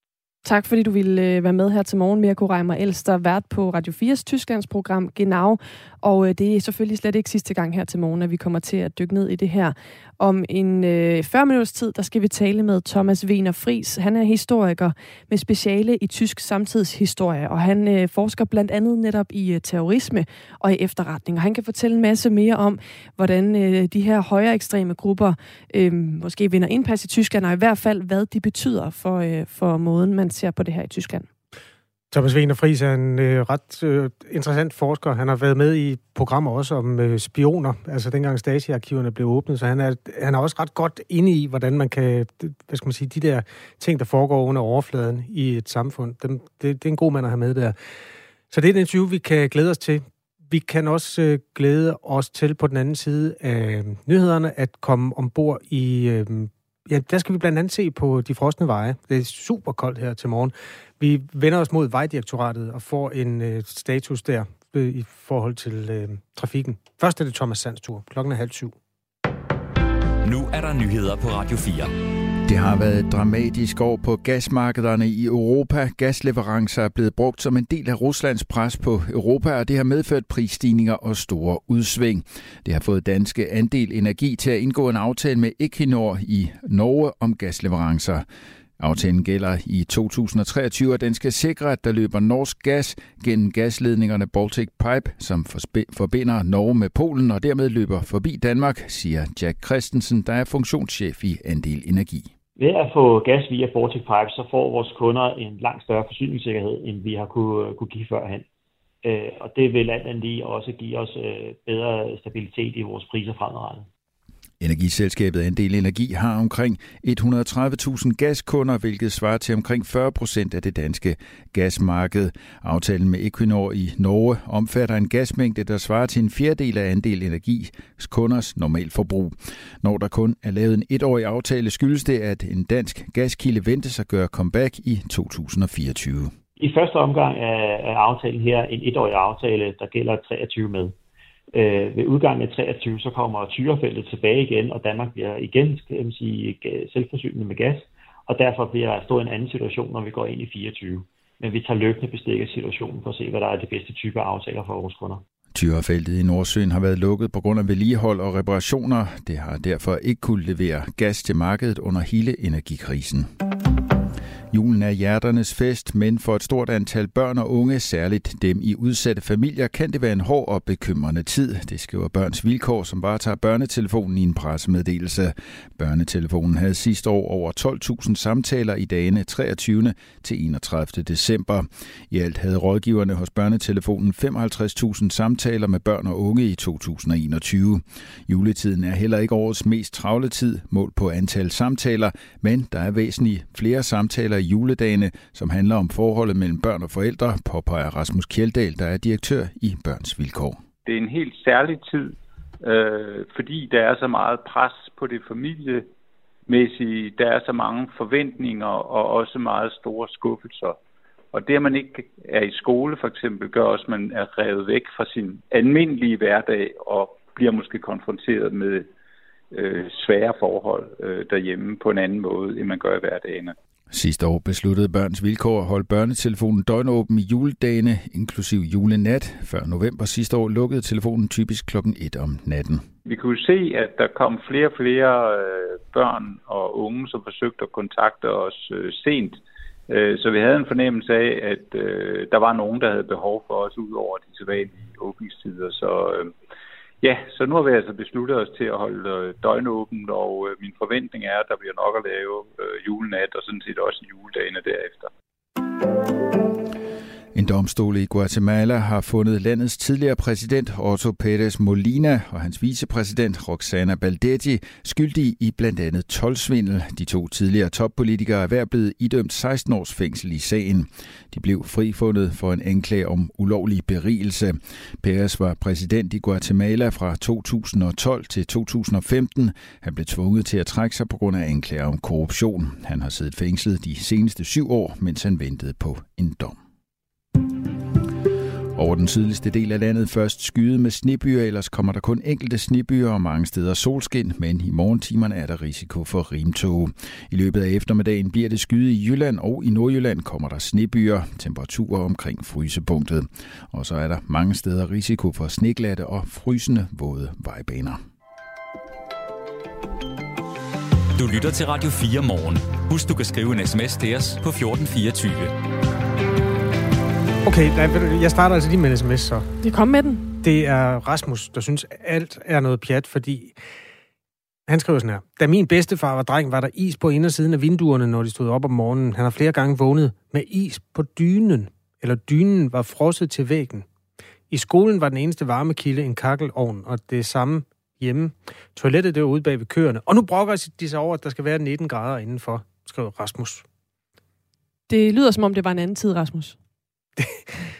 Tak fordi du ville øh, være med her til morgen, Mirko Reimer Elster, vært på Radio 4's Tysklandsprogram Genau. Og øh, det er selvfølgelig slet ikke sidste gang her til morgen, at vi kommer til at dykke ned i det her. Om en øh, 40 minutters tid, der skal vi tale med Thomas Wiener Fris. Han er historiker med speciale i tysk samtidshistorie, og han øh, forsker blandt andet netop i øh, terrorisme og i efterretning. Og han kan fortælle en masse mere om, hvordan øh, de her højere ekstreme grupper øh, måske vinder indpas i Tyskland, og i hvert fald, hvad de betyder for, øh, for måden, man ser på det her i Tyskland. Thomas Wiener Friis er en øh, ret øh, interessant forsker. Han har været med i programmer også om øh, spioner, altså dengang Stasi-arkiverne blev åbnet, så han er, han er også ret godt inde i, hvordan man kan, hvad skal man sige, de der ting, der foregår under overfladen i et samfund, dem, det, det er en god mand at have med der. Så det er et interview, vi kan glæde os til. vi kan også øh, glæde os til på den anden side af nyhederne at komme ombord i... Øh, ja, der skal vi blandt andet se på de frosne veje. Det er super koldt her til morgen. Vi vender os mod Vejdirektoratet og får en øh, status der øh, i forhold til øh, trafikken. Først er det Thomas Sands tur. Klokken er halv syv. Nu er der nyheder på Radio 4. Det har været et dramatisk år på gasmarkederne i Europa. Gasleverancer er blevet brugt som en del af Ruslands pres på Europa, og det har medført prisstigninger og store udsving. Det har fået danske andel energi til at indgå en aftale med Equinor i Norge om gasleverancer. Aftalen gælder i 2023, og den skal sikre, at der løber norsk gas gennem gasledningerne Baltic Pipe, som forbinder Norge med Polen og dermed løber forbi Danmark, siger Jack Christensen, der er funktionschef i Andel Energi. Ved at få gas via Baltic Pipe, så får vores kunder en langt større forsyningssikkerhed, end vi har kunne, kunne give førhen. Øh, og det vil alt andet lige også give os øh, bedre stabilitet i vores priser fremadrettet. Energiselskabet Andel Energi har omkring 130.000 gaskunder, hvilket svarer til omkring 40 procent af det danske gasmarked. Aftalen med Equinor i Norge omfatter en gasmængde, der svarer til en fjerdedel af Andel Energis kunders normalforbrug. Når der kun er lavet en etårig aftale, skyldes det, at en dansk gaskilde ventes at gøre comeback i 2024. I første omgang er aftalen her en etårig aftale, der gælder 23 med. Øh, ved udgangen af 23, så kommer Tyrefeltet tilbage igen, og Danmark bliver igen skal man sige, selvforsynende med gas, og derfor bliver der stå en anden situation, når vi går ind i 24. Men vi tager løbende bestik af situationen for at se, hvad der er det bedste type aftaler for vores kunder. Tyrefeltet i Nordsøen har været lukket på grund af vedligehold og reparationer. Det har derfor ikke kunne levere gas til markedet under hele energikrisen. Julen er hjerternes fest, men for et stort antal børn og unge, særligt dem i udsatte familier, kan det være en hård og bekymrende tid. Det skriver Børns Vilkår, som bare tager børnetelefonen i en pressemeddelelse. Børnetelefonen havde sidste år over 12.000 samtaler i dagene 23. til 31. december. I alt havde rådgiverne hos børnetelefonen 55.000 samtaler med børn og unge i 2021. Juletiden er heller ikke årets mest travle tid, målt på antal samtaler, men der er væsentligt flere samtaler i juledagene, som handler om forholdet mellem børn og forældre, påpeger Rasmus Kjeldahl, der er direktør i Børns Vilkår. Det er en helt særlig tid, øh, fordi der er så meget pres på det familiemæssige, der er så mange forventninger og også meget store skuffelser. Og det, at man ikke er i skole for eksempel, gør også, at man er revet væk fra sin almindelige hverdag og bliver måske konfronteret med øh, svære forhold øh, derhjemme på en anden måde, end man gør i hverdagen. Sidste år besluttede Børns Vilkår at holde børnetelefonen døgnåben i juledagene, inklusiv julenat. Før november sidste år lukkede telefonen typisk klokken 1 om natten. Vi kunne se, at der kom flere og flere øh, børn og unge, som forsøgte at kontakte os øh, sent. Øh, så vi havde en fornemmelse af, at der var nogen, der havde behov for os ud over de sædvanlige åbningstider. Så Ja, så nu har vi altså besluttet os til at holde øh, døgnåbent, og øh, min forventning er, at der bliver nok at lave øh, julenat, og sådan set også juledagene derefter. En domstol i Guatemala har fundet landets tidligere præsident Otto Pérez Molina og hans vicepræsident Roxana Baldetti skyldige i blandt andet tolvsvindel. De to tidligere toppolitikere er hver blevet idømt 16 års fængsel i sagen. De blev frifundet for en anklage om ulovlig berigelse. Pérez var præsident i Guatemala fra 2012 til 2015. Han blev tvunget til at trække sig på grund af anklager om korruption. Han har siddet fængslet de seneste syv år, mens han ventede på en dom. Over den sydligste del af landet først skyde med snebyer, ellers kommer der kun enkelte snebyer og mange steder solskin, men i morgentimerne er der risiko for rimtog. I løbet af eftermiddagen bliver det skyde i Jylland, og i Nordjylland kommer der snebyer, temperaturer omkring frysepunktet. Og så er der mange steder risiko for sneglatte og frysende våde vejbaner. Du lytter til Radio 4 morgen. Husk, du kan skrive en sms til os på 1424. Okay, jeg starter altså lige med en sms så. Det kom med den. Det er Rasmus, der synes, alt er noget pjat, fordi han skriver sådan her. Da min bedstefar var dreng, var der is på indersiden af vinduerne, når de stod op om morgenen. Han har flere gange vågnet med is på dynen, eller dynen var frosset til væggen. I skolen var den eneste varmekilde en kakkelovn, og det samme hjemme. Toilettet det var ude bag ved køerne. Og nu brokker de sig over, at der skal være 19 grader indenfor, skriver Rasmus. Det lyder som om, det var en anden tid, Rasmus. Det,